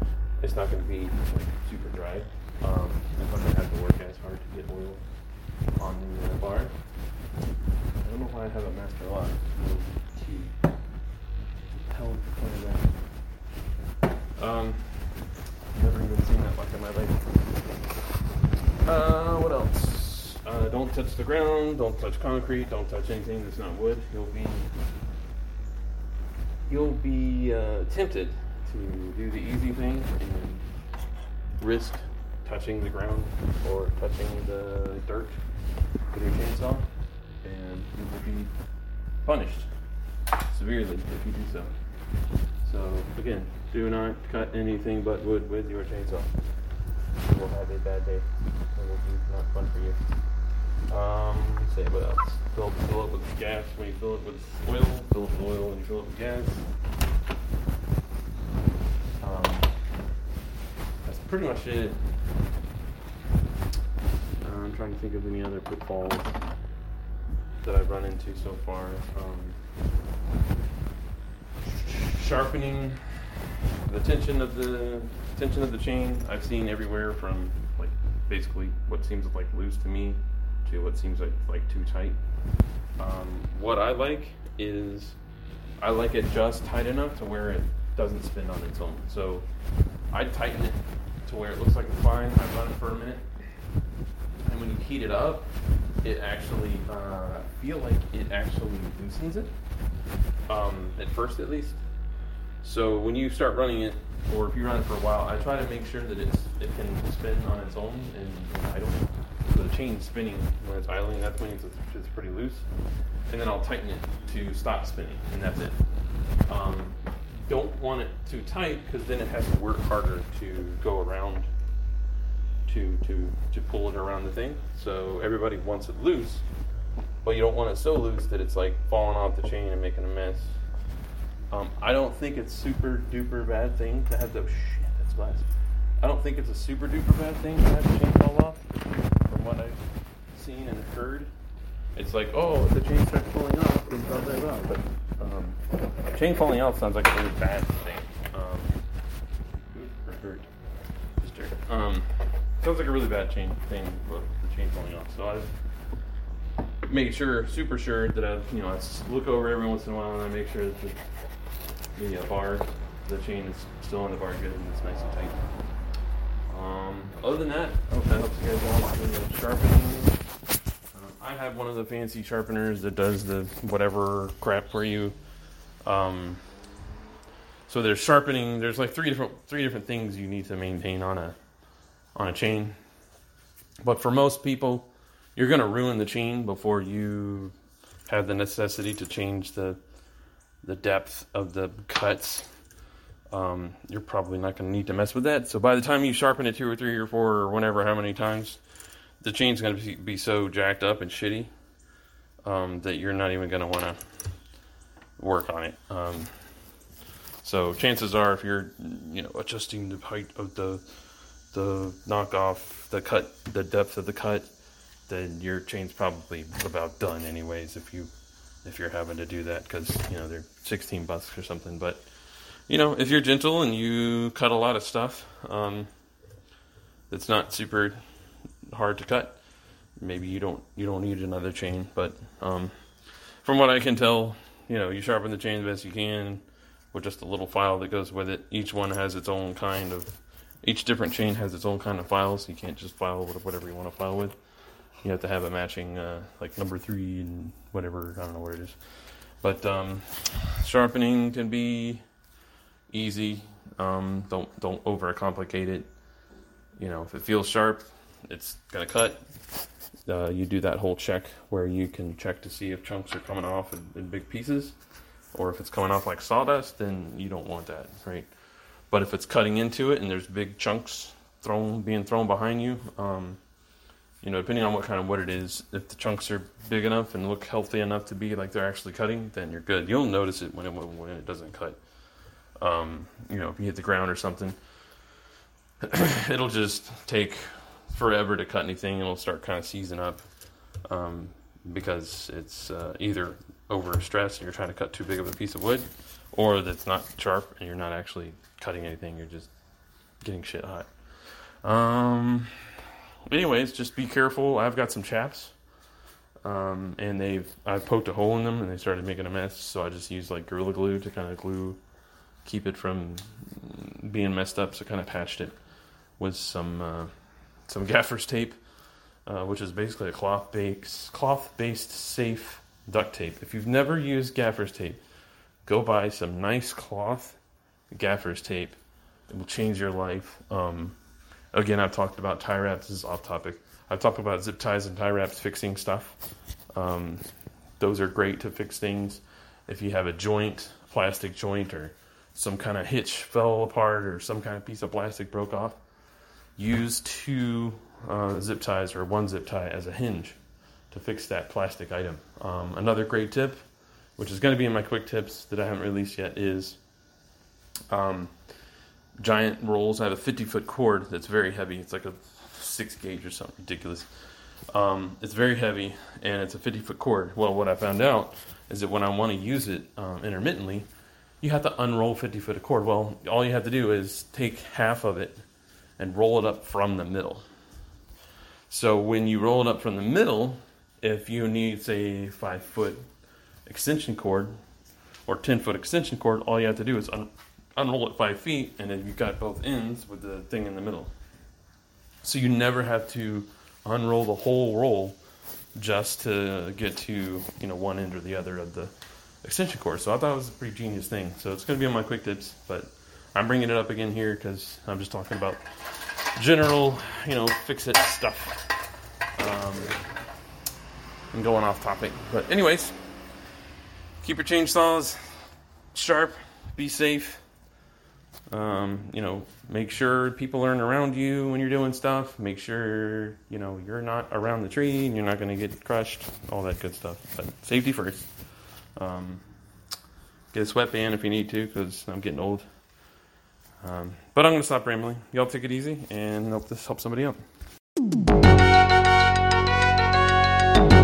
it's not going to be like, super dry. Um, I'm not going to have to work as hard to get oil on the uh, bar. I don't know why I have a master lock. Hell, that. Um, never even seen that lock in my life. Uh, what else? Uh, don't touch the ground. Don't touch concrete. Don't touch anything that's not wood. You'll be you'll be uh, tempted to do the easy thing and risk touching the ground or touching the dirt with your chainsaw, and you will be punished severely if you do so. So again, do not cut anything but wood with your chainsaw. You will have a bad day. It will be not fun for you. Um, let's see what else. Fill, fill it with gas when you fill it with oil. Fill it with oil when you fill it with gas. Um, that's pretty much it. Uh, I'm trying to think of any other pitfalls that I've run into so far. Um, sharpening the tension of the tension of the chain. I've seen everywhere from like basically what seems like loose to me to what seems like like too tight. Um, what I like is I like it just tight enough to where it doesn't spin on its own. So I tighten it to where it looks like it's fine. I run it for a minute, and when you heat it up, it actually uh, feel like it actually loosens it. Um, at first, at least. So when you start running it, or if you run it for a while, I try to make sure that it's it can spin on its own and, idle. So the chain's spinning when it's idling. That's when it's, it's pretty loose, and then I'll tighten it to stop spinning, and that's it. Um, don't want it too tight because then it has to work harder to go around to to to pull it around the thing. So everybody wants it loose, but you don't want it so loose that it's like falling off the chain and making a mess. Um, I don't think it's super duper bad thing to have the shit. That's glass. I don't think it's a super duper bad thing to have the chain fall off. What I've seen and heard, it's like oh, the chain starts falling off, then blah blah blah. But um, chain falling off sounds like a really bad thing. Um, or dirt? Just dirt. Um, sounds like a really bad chain thing, but the chain falling off. So I've made sure, super sure that I, you know, I look over every once in a while and I make sure that the the uh, bar. The chain is still on the bar good and it's nice and tight. Um, other than that, I hope that helps you guys out with the sharpening. Um, I have one of the fancy sharpeners that does the whatever crap for you. Um, so there's sharpening. There's like three different three different things you need to maintain on a on a chain. But for most people, you're going to ruin the chain before you have the necessity to change the the depth of the cuts um, you're probably not going to need to mess with that. So by the time you sharpen it two or three or four or whenever, how many times, the chain's going to be, so jacked up and shitty um, that you're not even going to want to work on it. Um, so chances are, if you're, you know, adjusting the height of the the knockoff, the cut, the depth of the cut, then your chain's probably about done anyways. If you if you're having to do that because you know they're 16 bucks or something, but you know, if you're gentle and you cut a lot of stuff, um, it's not super hard to cut. Maybe you don't you don't need another chain, but um, from what I can tell, you know, you sharpen the chain the best you can with just a little file that goes with it. Each one has its own kind of each different chain has its own kind of files. You can't just file with whatever you want to file with. You have to have a matching uh, like number three and whatever I don't know what it is. But um, sharpening can be easy. Um, don't don't overcomplicate it. You know, if it feels sharp, it's gonna cut. Uh, you do that whole check where you can check to see if chunks are coming off in, in, big pieces, or if it's coming off like sawdust, then you don't want that, right? But if it's cutting into it and there's big chunks thrown being thrown behind you, um, you know, depending on what kind of wood it is, if the chunks are big enough and look healthy enough to be like they're actually cutting, then you're good. You'll notice it when it when it doesn't cut um, you know, if you hit the ground or something, it'll just take forever to cut anything. It'll start kind of seizing up um, because it's uh, either over stress and you're trying to cut too big of a piece of wood, or that's not sharp and you're not actually cutting anything. You're just getting shit hot. Um. Anyways, just be careful. I've got some chaps. Um, and they've I poked a hole in them and they started making a mess. So I just used like gorilla glue to kind of glue keep it from being messed up, so kind of patched it with some uh, some gaffer's tape, uh, which is basically a cloth based cloth based safe duct tape. If you've never used gaffer's tape, go buy some nice cloth gaffer's tape. It will change your life. Um, again, I've talked about tie wraps. This is off topic. I've talked about zip ties and tie wraps fixing stuff. Um, those are great to fix things. If you have a joint, plastic joint, or some kind of hitch fell apart or some kind of piece of plastic broke off, use two uh, zip ties or one zip tie as a hinge to fix that plastic item. Um, another great tip, which is going to be in my quick tips that I haven't released yet, is um, giant rolls. I have a 50 foot cord that's very heavy. It's like a six gauge or something ridiculous. Um, it's very heavy and it's a 50 foot cord. Well, what I found out is that when I want to use it um, intermittently, you have to unroll 50 foot of cord. Well, all you have to do is take half of it and roll it up from the middle. So when you roll it up from the middle, if you need, say, five foot extension cord or 10 foot extension cord, all you have to do is un- unroll it five feet, and then you've got both ends with the thing in the middle. So you never have to unroll the whole roll just to get to you know one end or the other of the extension cord. So I thought it was a pretty genius thing. So it's going to be on my quick tips, but I'm bringing it up again here because I'm just talking about general, you know, fix it stuff. Um, and going off topic. But, anyways, keep your chainsaws sharp, be safe. Um, you know, make sure people aren't around you when you're doing stuff. Make sure, you know, you're not around the tree and you're not going to get crushed. All that good stuff. But safety first. Um, get a sweatband if you need to, because I'm getting old. Um, but I'm going to stop rambling. Y'all take it easy, and hope this helps somebody out.